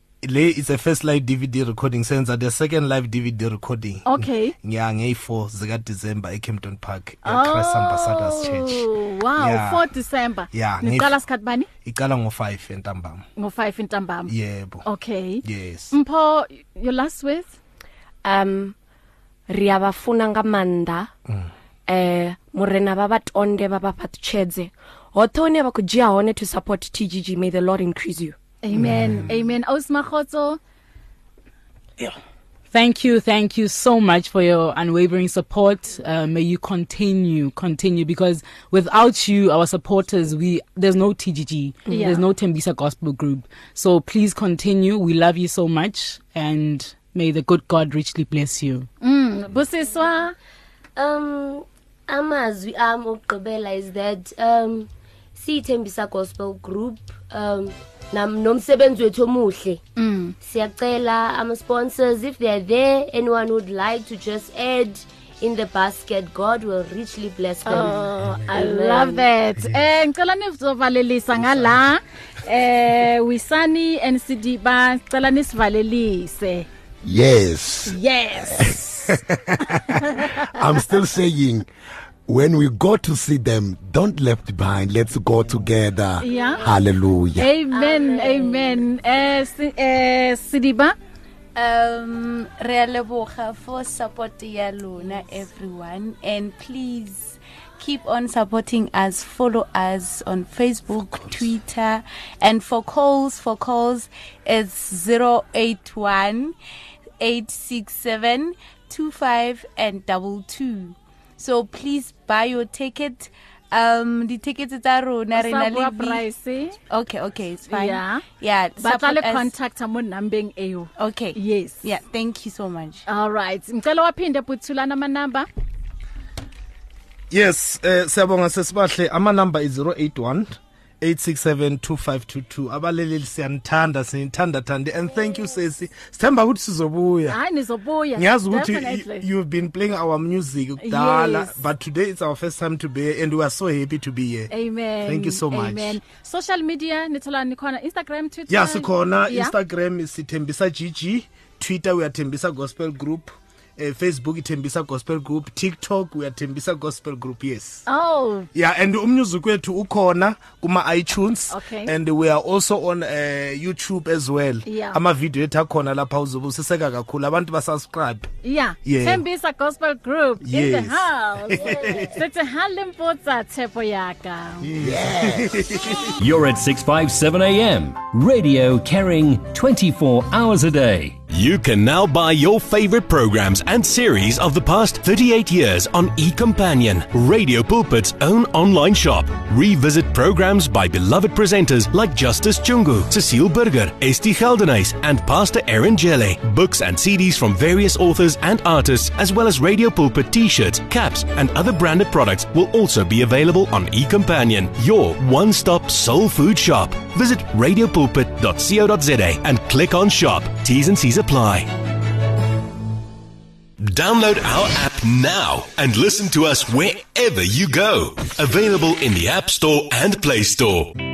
le is a first live DVD recording senza the second live DVD recording Okay. nya ngeyi4 zika December eCampton Park eChrist Ambassadors Church Oh, Wow, Yeah. 4 December. Yeah, ngi- Niqala sikhathi bani? iqala ngo5 entambama Ngo5 intambama. yebo Okay. yes Mpho your last words? um ri avafuna nga maanḓa eh murena vha vhatonde vha vha phaṱutshedze hoṱhe hune vha khou dzhia hone to support tgg may the lord increase you Amen. Amen. Ausmachotso. Thank you, thank you so much for your unwavering support. Uh, may you continue, continue, because without you, our supporters, we there's no TGG, Yeah. there's no Tembisa Gospel Group. So please continue. We love you so much, and may the good God richly bless you. Mm, busiswa. Um amazwi ami okugqibela is that um siyithembisa gospel group um nam nomsebenzi wethu omuhle. Mm. Siyacela ama sponsors if they are there anyone would like to just add in the basket God will richly bless them. Oh, I love that. Eh ngicela nizovalelisa ngala. Eh Wisani NCD ba ngicela nisivalelise. Yes. Yes. I'm still saying, when we go to see them, don't left behind. Let's go together. Yeah. Hallelujah. Amen. Amen. Eh si- eh Sidiba. um re a leboga for support ya lona everyone and please keep on supporting us follow us on facebook twitter and for calls for calls it's 081 867 25 and double two so please buy your ticket um di-tickets tsa rona re na Sa bua le week- price. okay okay it's fine Yeah. yeah Batsale support us. contact mo numbering eyo. okay Yes. yeah thank you so much All right. Ngicela waphinde buthulana ama number. Yes, eh siyabonga sesibahle ama number is 081 8672522 abaleleli siyanithanda sinithanda thandi and thank you sesi sithemba ukuthi sizobuya Hayi nizobuya. ngiyazi ukuthi Ah, Definitely. you- you've been playing our music kudala Yes. but today it's our first time to be here and we are so happy to be here Amen. thank you so much Amen. Social media nithola nikhona Instagram, Twitter. yeah sikhona Yeah. instagram sithembisa gg twitter uyathembisa gospel group eh, facebook ithembisa gospel group tiktok uyathembisa gospel group yes Oh. yeah and umnyuzik wethu ukhona kuma-itunes Okay. and we are also on uh, youtube as well Yeah. amavidiyo ethu akhona lapha uzobusiseka kakhulu abantu basubscribe Yeah. Yeah. Thembisa Gospel Group in the Yes. house. Sithi halimpotsa thepo yaka. You're at 657 AM, radio carrying 24 hours a day. You can now buy your favorite programs and series of the past 38 years on eCompanion, Radio Pulpit's own online shop. Revisit programs by beloved presenters like Justice Chungu, Cecile Burger, Esti Geldenhuys, and Pastor Aaron Jelle. Books and CDs from various authors and artists, as well as Radio Pulpit t-shirts, caps, and other branded products will also be available on eCompanion, your one-stop soul food shop. Visit radiopulpit.co.za and click on shop. T's and C's apply. Download our app now and listen to us wherever you go. Available in the App Store and Play Store.